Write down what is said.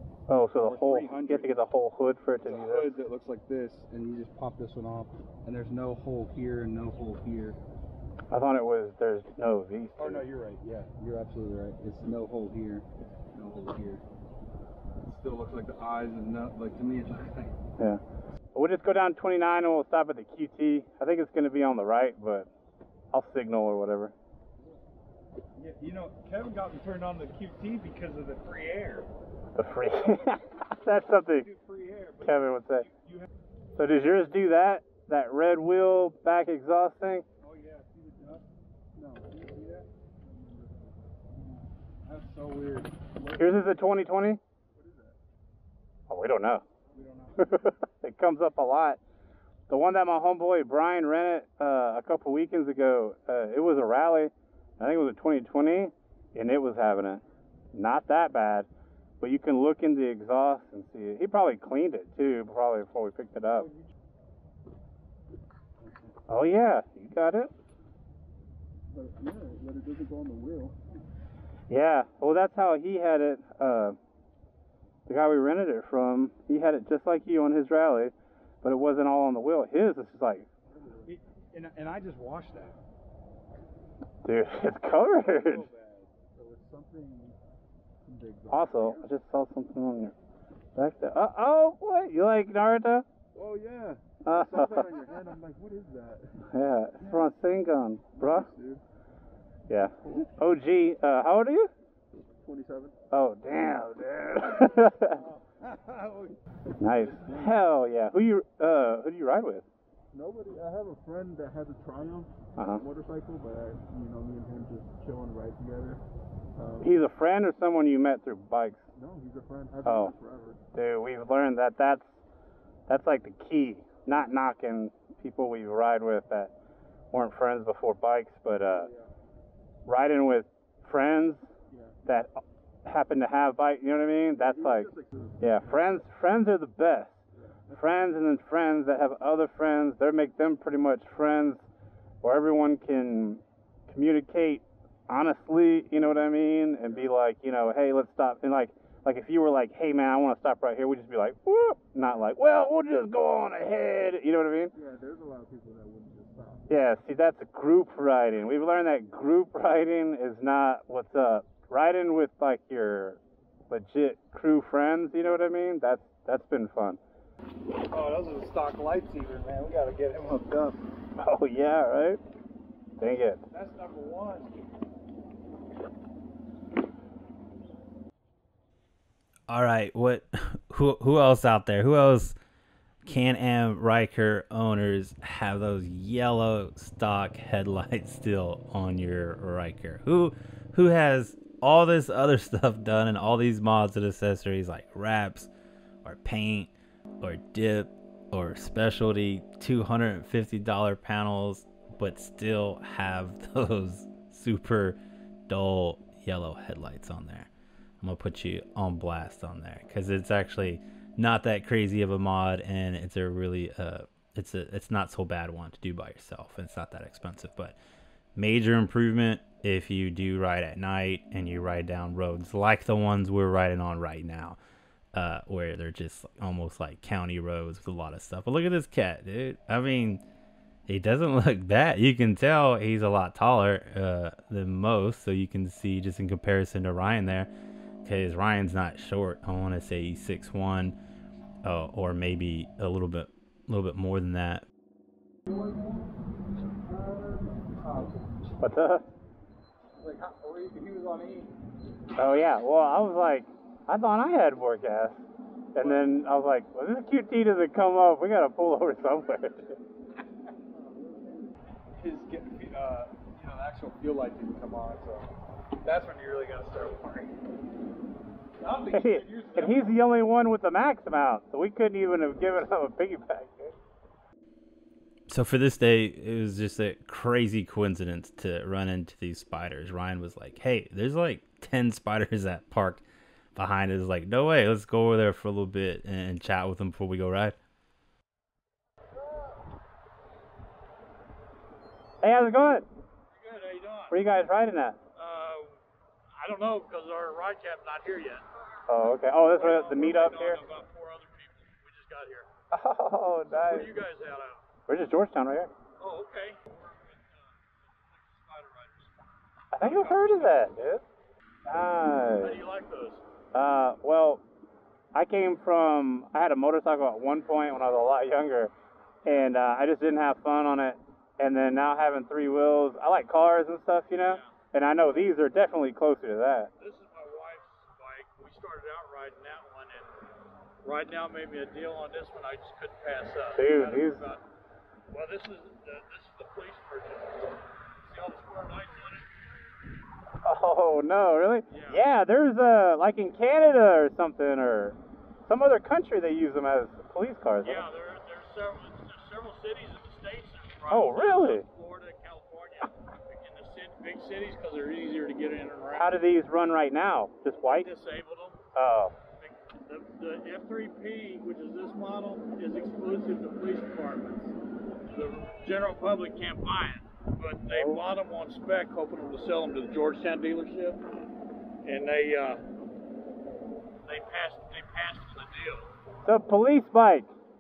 Oh, so the whole you have to get the whole hood for it to do this. hood that looks like this, and you just pop this one off, and there's no hole here and no hole here. I thought it was there's no V. Oh no, you're right. Yeah, you're absolutely right. It's no hole here, no hole here. It still looks like the eyes and no, like to me it's like Yeah. We'll just go down 29 and we'll stop at the QT. I think it's going to be on the right, but I'll signal or whatever. Yeah, you know, Kevin got me turned on to QT because of the free air. The free. That's something free air, Kevin would say. you have. So does yours do that? That red wheel back exhaust thing? Oh yeah, see the dust? No, see, see that? That's so weird. What, Yours is a 2020? What is that? Oh, we don't know. We don't know. it comes up a lot. The one that my homeboy Brian rented uh, a couple weekends ago, uh, it was a rally. I think it was a 2020, and it was having it. Not that bad, but you can look in the exhaust and see it. He probably cleaned it too, probably before we picked it up. Oh yeah, you got it. But yeah, but it doesn't go on the wheel. Yeah, well that's how he had it. Uh, the guy we rented it from, he had it just like you on his rally, but it wasn't all on the wheel. His is like, It, and, and I just washed that. dude, it's covered. So it's something in the exhaust. Also, I just saw something on your back there. Uh oh, what? You like Naruto? Oh yeah. Uh, that on your hand. I'm like, what is that? yeah, it's from Singon, bruh. Dude. Yeah. OG, uh, how old are you? 27. Oh, damn, dude. nice. Hell yeah. Who you, uh, who do you ride with? Nobody. I have a friend that has a Triumph Uh huh. motorcycle, but I, you know, me and him just chill and ride together. Um, He's a friend or someone you met through bikes? no, he's a friend. I've Oh. forever. Dude, we've learned that that's that's like the key. Not knocking people we ride with that weren't friends before bikes, but uh, Yeah. riding with friends. That happen to have bike. You know what I mean? That's like, just like the- yeah, friends. Friends are the best. Friends and then friends that have other friends. They make them pretty much friends, where everyone can communicate honestly. You know what I mean? And be like, you know, hey, let's stop. And like, like if you were like, hey man, I want to stop right here, we'd just be like, whoop. Not like, well, we'll just go on ahead. You know what I mean? yeah, there's a lot of people that wouldn't just stop. Yeah, see, that's group riding. We've learned that group riding is not what's up. Riding with like your legit crew friends, you know what I mean? That's that's been fun. Oh, those are the stock lights even, man. We gotta get him hooked up. Oh yeah, right? Dang it. That's number one. All right, what? Who who else out there? Who else? Can Am Ryker owners have those yellow stock headlights still on your Ryker? Who who has all this other stuff done and all these mods and accessories like wraps or paint or dip or specialty $250 panels but still have those super dull yellow headlights on there. I'm gonna put you on blast on there because it's actually not that crazy of a mod, and it's a really uh, it's a it's not so bad one to do by yourself, and it's not that expensive. But Major improvement if you do ride at night and you ride down roads like the ones we're riding on right now, uh, where they're just almost like county roads with a lot of stuff. But look at this cat, dude. I mean, he doesn't look bad. You can tell he's a lot taller uh, than most, so you can see just in comparison to Ryan there, because Ryan's not short. I want to say he's six one, uh, or maybe a little bit, a little bit more than that. What's up? Like, how, he was on E. Oh yeah. Well, I was like, I thought I had more gas, and then I was like, well, this QT doesn't come up. We gotta pull over somewhere. His, uh, you know, the actual fuel light didn't come on, so that's when you really gotta start worrying. I don't think you could use and he's the only one with the max mount, so we couldn't even have given him a piggyback. So for this day, it was just a crazy coincidence to run into these Spyders. Ryan was like, "Hey, there's like ten Spyders that parked behind us." Like, no way, let's go over there for a little bit and chat with them before we go ride. Hey, how's it going? Good, how you doing? Where you guys riding at? Uh, I don't know because our ride cap's not here yet. Oh, okay. Oh, this is the meetup Waiting here. on About four other people. We just got here. Oh, Where nice. you guys at? Out? We're Georgetown right here. Oh, okay. Uh. I think I've heard of that, dude. How Nice. do you like those? Uh, well, I came from. I had a motorcycle at one point when I was a lot younger, and uh, I just didn't have fun on it. And then now having three wheels, I like cars and stuff, you know. Yeah. And I know these are definitely closer to that. This is my wife's bike. We started out riding that one, and right now made me a deal on this one. I just couldn't pass up. Dude, these- well, this is the, this is the police version. See all the square lights on it? Oh no, really? Yeah. there's uh like in Canada or something or some other country they use them as police cars. Yeah, there, there's several there's several cities in the states Oh, really? Florida, California, in the city, big cities because they're easier to get in and around. How do these run right now? Just white? disabled them? Oh. The, the F3P, which is this model, is exclusive to police departments. The general public can't buy it, but they Oh. bought them on spec, hoping to sell them to the Georgetown dealership, and they uh, they passed they passed the deal. The police bike.